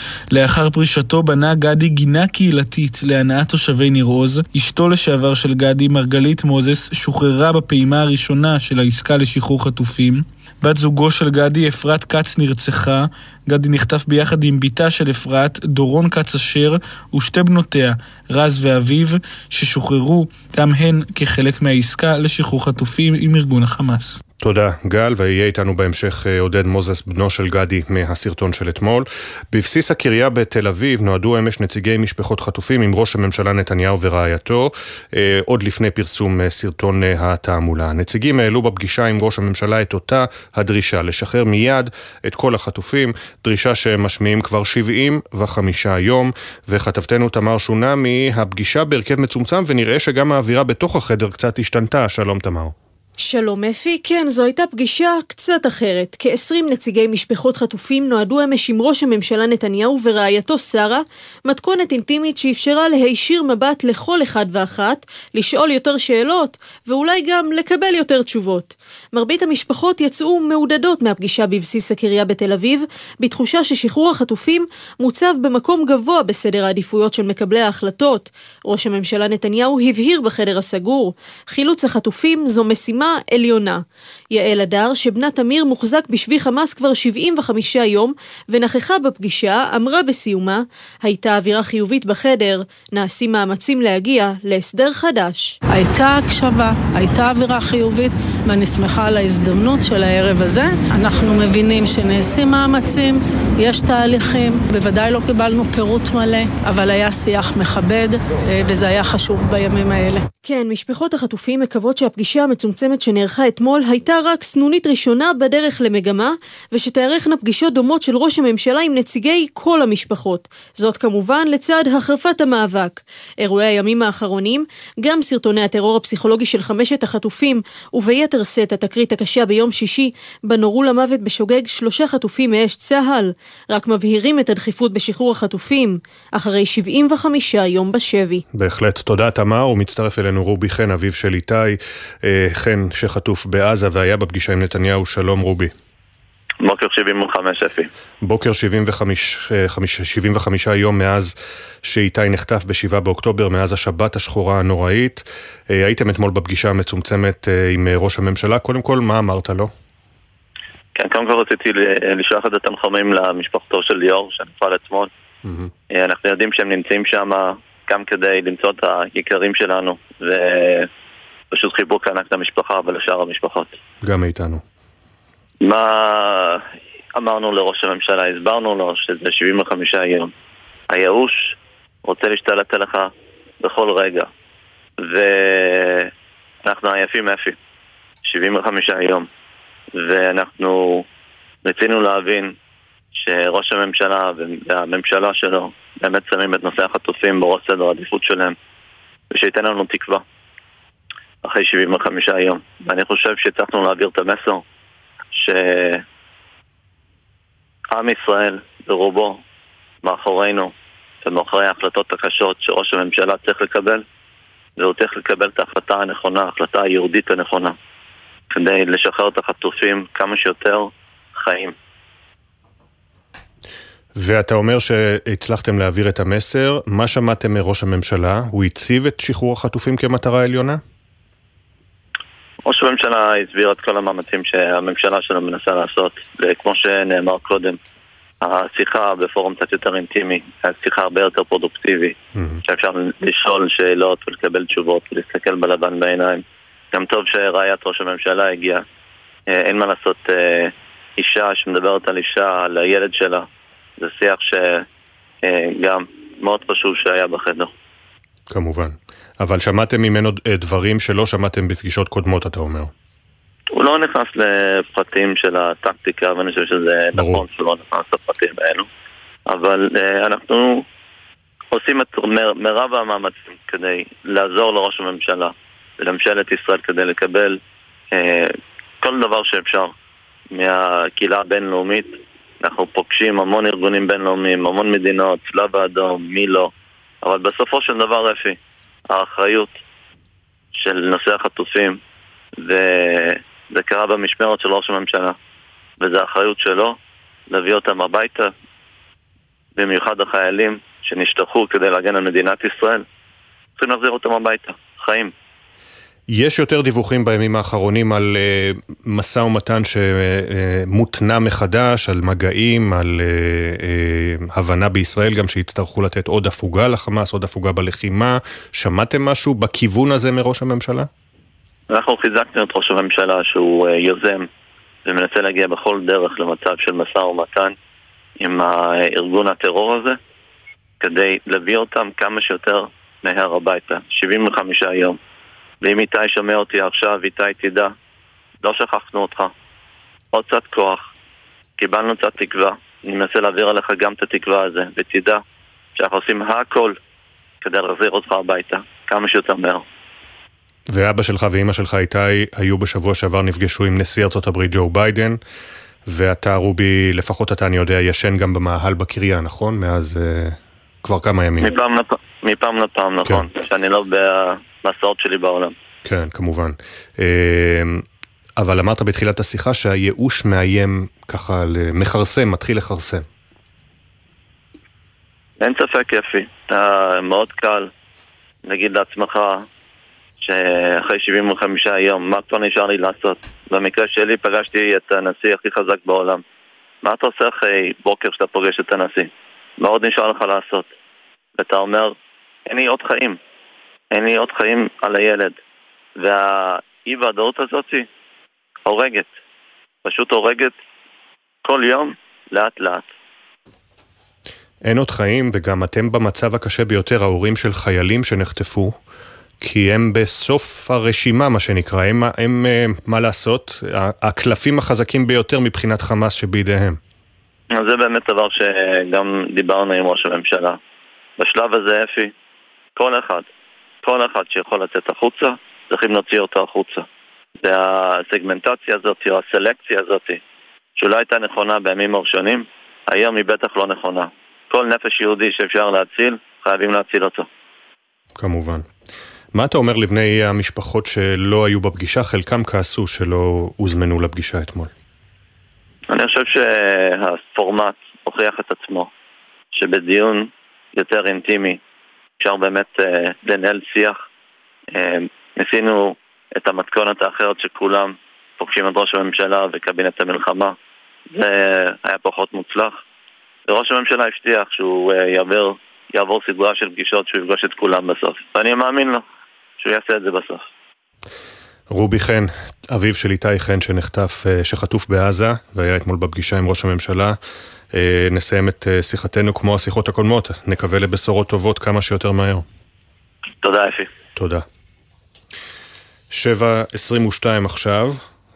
לאחר פרישתו בנה גדי גינה קהילתית להנאת תושבי ניר עוז. אשתו לשעבר של גדי, מרגלית מוזס, שוחררה בפעימה הראשונה של העסקה לשחרור חטופים. בת זוגו של גדי, אפרת כץ, נרצחה. גדי נחטף ביחד עם בתה של אפרת, דורון כץ אשר, ושתי בנותיה, רז ואביב, ששוחררו גם הן כחלק מהעסקה לשחרור חטופים עם ארגון החמאס. תודה, גל, ויהיה איתנו בהמשך אה, עודד מוזס, בנו של גדי, מהסרטון של אתמול. בבסיס הקריה בתל אביב נועדו אמש נציגי משפחות חטופים עם ראש הממשלה נתניהו ורעייתו, אה, עוד לפני פרסום אה, סרטון התעמולה. הנציגים העלו בפגישה עם ראש הממשלה את אותה הדרישה, לשחרר מיד את כל החטופים, דרישה שהם משמיעים כבר 75 יום, וכתבתנו תמר שונמי, הפגישה בהרכב מצומצם, ונראה שגם האווירה בתוך החדר קצת השתנתה. שלום תמר. שלום אפי, כן, זו הייתה פגישה קצת אחרת. כ-20 נציגי משפחות חטופים נועדו אמש עם ראש הממשלה נתניהו ורעייתו שרה, מתכונת אינטימית שאפשרה להישיר מבט לכל אחד ואחת, לשאול יותר שאלות, ואולי גם לקבל יותר תשובות. מרבית המשפחות יצאו מעודדות מהפגישה בבסיס הקריה בתל אביב, בתחושה ששחרור החטופים מוצב במקום גבוה בסדר העדיפויות של מקבלי ההחלטות. ראש הממשלה נתניהו הבהיר בחדר הסגור, חילוץ החטופים זו משימה עליונה. יעל הדר, שבנה תמיר מוחזק בשבי חמאס כבר 75 יום, ונכחה בפגישה, אמרה בסיומה, הייתה אווירה חיובית בחדר, נעשים מאמצים להגיע להסדר חדש. הייתה הקשבה, הייתה אווירה חיובית, ואני שמחה על ההזדמנות של הערב הזה. אנחנו מבינים שנעשים מאמצים, יש תהליכים, בוודאי לא קיבלנו פירוט מלא, אבל היה שיח מכבד, אה, וזה היה חשוב בימים האלה. כן, משפחות החטופים מקוות שהפגישה המצומצמת שנערכה אתמול הייתה רק סנונית ראשונה בדרך למגמה, ושתארכנה פגישות דומות של ראש הממשלה עם נציגי כל המשפחות. זאת כמובן לצד החרפת המאבק. אירועי הימים האחרונים, גם סרטוני הטרור הפסיכולוגי של חמשת החטופים, וביתר שאת התקרית הקשה ביום שישי, בה נורו למוות בשוגג שלושה חטופים מאש צה"ל, רק מבהירים את הדחיפות בשחרור החטופים, אחרי 75 יום בשבי. בהחלט. תודה תמר, ומצטרף אלינו רובי חן, אביו של איתי אה, חן, שחטוף בעזה והיה בפגישה עם נתניהו. שלום רובי. בוקר 75 אפי. בוקר 75, 75 יום מאז שאיתי נחטף ב-7 באוקטובר, מאז השבת השחורה הנוראית. אה, הייתם אתמול בפגישה המצומצמת אה, עם ראש הממשלה. קודם כל, מה אמרת לו? כן, קודם כל רציתי לשלוח את התנחומים למשפחתו של ליאור, שנפל אתמול. Mm-hmm. אנחנו יודעים שהם נמצאים שם גם כדי למצוא את היקרים שלנו, ופשוט חיבוק ענק למשפחה ולשאר המשפחות. גם איתנו. מה אמרנו לראש הממשלה? הסברנו לו שזה 75 יום. הייאוש רוצה להשתלט עליך בכל רגע. ואנחנו עייפים אפי. 75 יום. ואנחנו רצינו להבין שראש הממשלה והממשלה שלו באמת שמים את נושא החטופים בראש סדר העדיפות שלהם ושייתן לנו תקווה אחרי 75 יום. ואני חושב שהצלחנו להעביר את המסר שעם ישראל ברובו מאחורינו ומאחורי ההחלטות הקשות שראש הממשלה צריך לקבל והוא צריך לקבל את ההחלטה הנכונה, ההחלטה היהודית הנכונה כדי לשחרר את החטופים כמה שיותר חיים. ואתה אומר שהצלחתם להעביר את המסר, מה שמעתם מראש הממשלה? הוא הציב את שחרור החטופים כמטרה עליונה? ראש הממשלה הסביר את כל המאמצים שהממשלה שלו מנסה לעשות, וכמו שנאמר קודם, השיחה בפורום קצת יותר אינטימי, השיחה הרבה יותר פרודוקטיבי, mm-hmm. שאפשר לשאול שאלות ולקבל תשובות ולהסתכל בלבן בעיניים. גם טוב שרעיית ראש הממשלה הגיעה. אה, אין מה לעשות, אה, אישה שמדברת על אישה, על הילד שלה, זה שיח שגם מאוד חשוב שהיה בחדר. כמובן. אבל שמעתם ממנו אה, דברים שלא שמעתם בפגישות קודמות, אתה אומר. הוא לא נכנס לפרטים של הטקטיקה, ואני חושב שזה ברור. נכון שהוא לא נכנס לפרטים האלו. אבל uh, אנחנו עושים את מר, מרב המאמצים כדי לעזור לראש הממשלה ולממשלת ישראל כדי לקבל uh, כל דבר שאפשר מהקהילה הבינלאומית. אנחנו פוגשים המון ארגונים בינלאומיים, המון מדינות, צלב האדום, מי לא. אבל בסופו של דבר, אפי, האחריות של נושא החטופים, וזה קרה במשמרת של ראש הממשלה, וזו האחריות שלו להביא אותם הביתה, במיוחד החיילים שנשתחו כדי להגן על מדינת ישראל, צריכים להחזיר אותם הביתה, חיים. יש יותר דיווחים בימים האחרונים על uh, משא ומתן שמותנע מחדש, על מגעים, על uh, uh, הבנה בישראל גם שיצטרכו לתת עוד הפוגה לחמאס, עוד הפוגה בלחימה. שמעתם משהו בכיוון הזה מראש הממשלה? אנחנו חיזקנו את ראש הממשלה שהוא יוזם ומנסה להגיע בכל דרך למצב של משא ומתן עם ארגון הטרור הזה, כדי להביא אותם כמה שיותר מהר הביתה. 75 יום. ואם איתי שומע אותי עכשיו, איתי תדע, לא שכחנו אותך. עוד קצת כוח, קיבלנו קצת תקווה, אני מנסה להעביר עליך גם את התקווה הזו, ותדע שאנחנו עושים הכל כדי להחזיר אותך הביתה, כמה שיותר מהר. ואבא שלך ואימא שלך איתי היו בשבוע שעבר נפגשו עם נשיא ארצות הברית ג'ו ביידן, ואתה רובי, לפחות אתה אני יודע, ישן גם במאהל בקריה, נכון? מאז uh, כבר כמה ימים. מפעם לפעם, מפעם לפעם, נכון. כן. שאני לא במסעות שלי בעולם. כן, כמובן. אה, אבל אמרת בתחילת השיחה שהייאוש מאיים ככה, מכרסם, מתחיל לכרסם. אין ספק יפי. מאוד קל להגיד לעצמך שאחרי 75 יום, מה כבר נשאר לי לעשות? במקרה שלי פגשתי את הנשיא הכי חזק בעולם. מה אתה עושה אחרי בוקר שאתה פוגש את הנשיא? מה עוד נשאר לך לעשות? ואתה אומר, אין לי עוד חיים. אין לי עוד חיים על הילד. והאי ודאות הזאת הורגת. פשוט הורגת כל יום, לאט לאט. אין עוד חיים, וגם אתם במצב הקשה ביותר, ההורים של חיילים שנחטפו, כי הם בסוף הרשימה, מה שנקרא, הם, הם, אה, מה לעשות, הקלפים החזקים ביותר מבחינת חמאס שבידיהם. זה באמת דבר שגם דיברנו עם ראש הממשלה. בשלב הזה, אפי, כל אחד, כל אחד שיכול לצאת החוצה, צריכים להוציא אותו החוצה. והסגמנטציה הזאת, או הסלקציה הזאת, שאולי הייתה נכונה בימים הראשונים, היום היא בטח לא נכונה. כל נפש יהודי שאפשר להציל, חייבים להציל אותו. כמובן. מה אתה אומר לבני המשפחות שלא היו בפגישה? חלקם כעסו שלא הוזמנו לפגישה אתמול. אני חושב שהפורמט הוכיח את עצמו, שבדיון יותר אינטימי אפשר באמת uh, לנהל שיח. Uh, ניסינו את המתכונת האחרת שכולם פוגשים את ראש הממשלה וקבינט המלחמה. זה היה פחות מוצלח. וראש הממשלה הבטיח שהוא uh, יעבור, יעבור סדרה של פגישות שהוא יפגוש את כולם בסוף. ואני מאמין לו שהוא יעשה את זה בסוף. רובי חן, אביו של איתי חן שנחטף, אה, שחטוף בעזה, והיה אתמול בפגישה עם ראש הממשלה. אה, נסיים את אה, שיחתנו כמו השיחות הקודמות, נקווה לבשורות טובות כמה שיותר מהר. תודה אפי. תודה. 7.22 עכשיו,